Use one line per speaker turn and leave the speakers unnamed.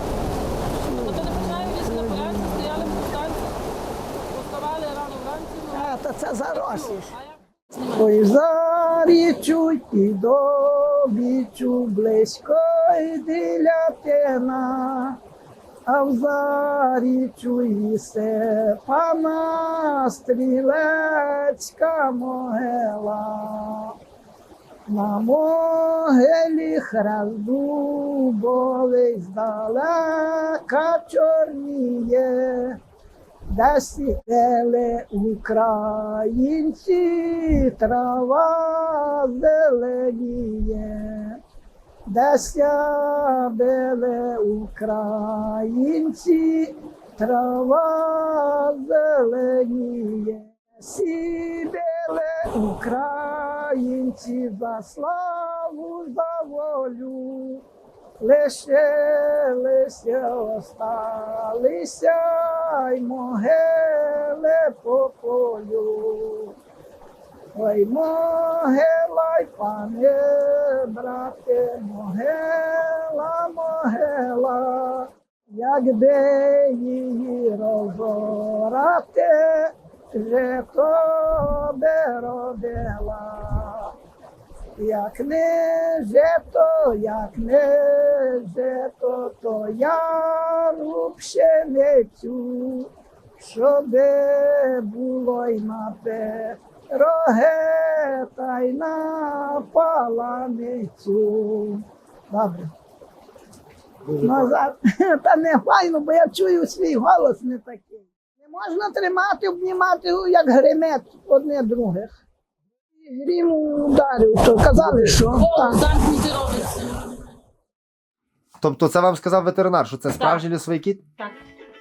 Не починаю лізти на полянці, стояли в повстанці, поставали рано вранці. ну,
А, та це
як?
Ой, зарічу і добічу близько йдиля п'яна, а в зарічу і пана стрілецька могила. На могилі хрест дубовий здалека чорніє. Де сидели українці, трава зеленіє, де сядели українці, трава зеленіє, сідели українці за славу, за волю. Лишилися, осталися й могили по полю. Ой, могила й пане, брате, могила, могила, якби її розорати, вже то би родила. Як не жито, як не жито, то я руб щоби було й на паланицю. Добре. Назад. Та не файно, бо я чую свій голос не такий. Не можна тримати, обнімати, як гримет одне других. Грім ударив, то казали, що так.
Тобто це вам сказав ветеринар, що це справжній лісовий кіт?
Так.